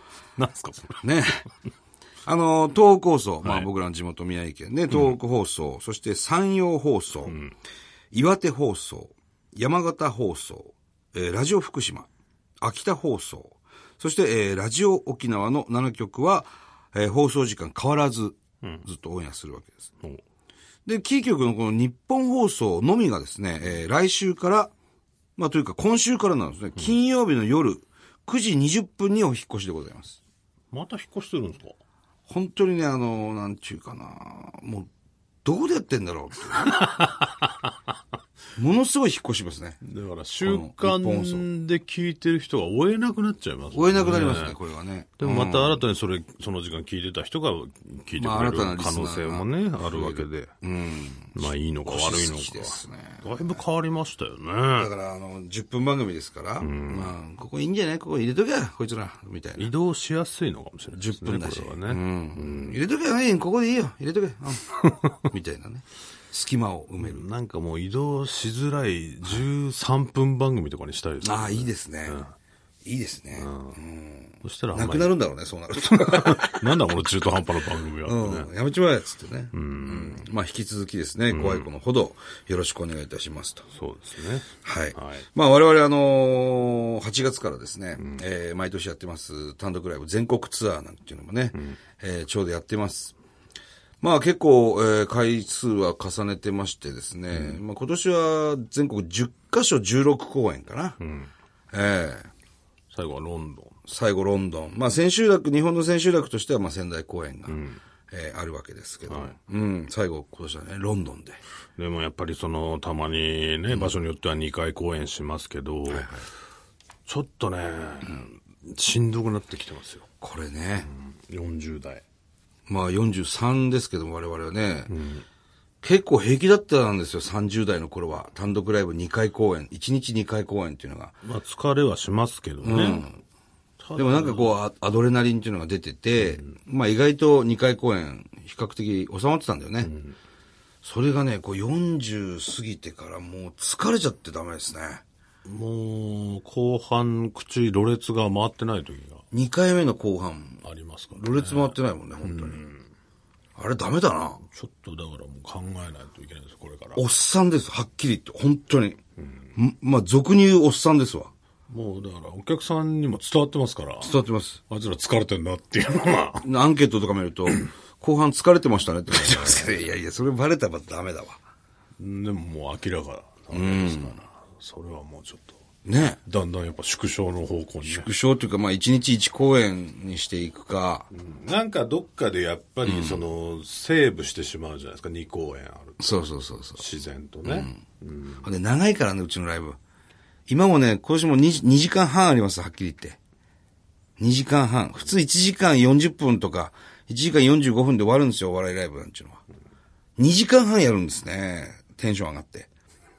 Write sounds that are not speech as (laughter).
なんすか、それ。ね。あの、東北放送、まあ僕らの地元宮城県ね、東北放送、そして山陽放送、岩手放送、山形放送、えーラジオ福島、秋田放送、そして、えーラジオ沖縄の7局は、えー放送時間変わらず、ずっとオンエアするわけです。もで、キー局のこの日本放送のみがですね、えー来週から、まあというか今週からなんですね、金曜日の夜9時20分にお引っ越しでございます。うまた引っ越してるんですか本当にね、あの、なんちゅうかな、もう、どこでやってんだろう (laughs) って。ものすごい引っ越しますね。だから、習慣で聞いてる人が追えなくなっちゃいます、追えなくなりますね、。これはね。でもまた新たにそれ、その時間聞いてた人が聞いてまあく新れたなるリス可ナー能が性もね、あるわけで。うん。まあいいのか悪いの好きですか。ね。だいぶ変わりましたよだね。から、あの、10分番組ですから、まあ、ここいいんじゃないここ入れとけや、こいつら、みたいな。移動しやすいのかもしれないですね。 10分だしこれはね。うん。入れとけや、ね、ここでいいよ、入れとけ。うん (laughs) みたいなね。隙間を埋める。なんかもう移動しづらい13分番組とかにしたいですね。ああ、いいですね。いいですね。うんそしたらあんなまくりなるんだろうね、そうなると。 (laughs) なんだこの中途半端な番組はってね。うん、やめちまえっつってね。うん。まあ、引き続きですね、怖い子のほどよろしくお願いいたしますと。そうですね。はい。はいまあ、我々、あのー8月からですね、えー毎年やってます単独ライブ全国ツアーなんていうのもね、えーちょうどやってます。まあ、結構、えー回数は重ねてましてですね、まあ、今年は全国10カ所16公演かな。ええ最後はロンドン。最後ロンドン。まあ千秋楽、日本の千秋楽としてはまあ仙台公演が、えーあるわけですけど、うん、最後今年はね、ロンドンで。でもやっぱりその、たまにね、場所によっては2回公演しますけど、ちょっとね、しんどくなってきてますよ。これね、 40代。まあ43ですけども我々はね、結構平気だったんですよ、30代の頃は。単独ライブ2回公演、1日2回公演っていうのが。まあ疲れはしますけどね。でもなんかこうア、アドレナリンっていうのが出てて、まあ意外と2回公演、比較的収まってたんだよね。それがね、こう40過ぎてからもう疲れちゃってダメですね。もう、後半、口、ろれつが回ってない時2回目の後半、がありますから、ろれつ回ってないもんね、本当に。あれダメだな。ちょっとだからもう考えないといけないです、これから。おっさんです、はっきり言って、本当に。んまあ、俗に言うおっさんですわ。もうだから、お客さんにも伝わってますから、伝わってます。あいつら疲れてんなっていうのは。アンケートとか見る (clears throat) と、後半疲れてましたねって書いてますけど、 (laughs) いやいや、それバレたらダメだわ。でももう明らかなわけですから、それはもうちょっと、ね。だんだんやっぱ縮小の方向に、ね。副賞というか、まあ、1日1公演にしていくか、なんかどっかでやっぱり、その、セーブしてしまうじゃないですか、2公演あると。そうそうそうそう。自然とね。ほんで、長いからね、うちのライブ。今もね、今年も 2, 2時間半あります、はっきり言って。2時間半。普通1時間40分とか、1時間45分で終わるんですよ、お笑いライブなんていうのは。2時間半やるんですね。テンション上がって。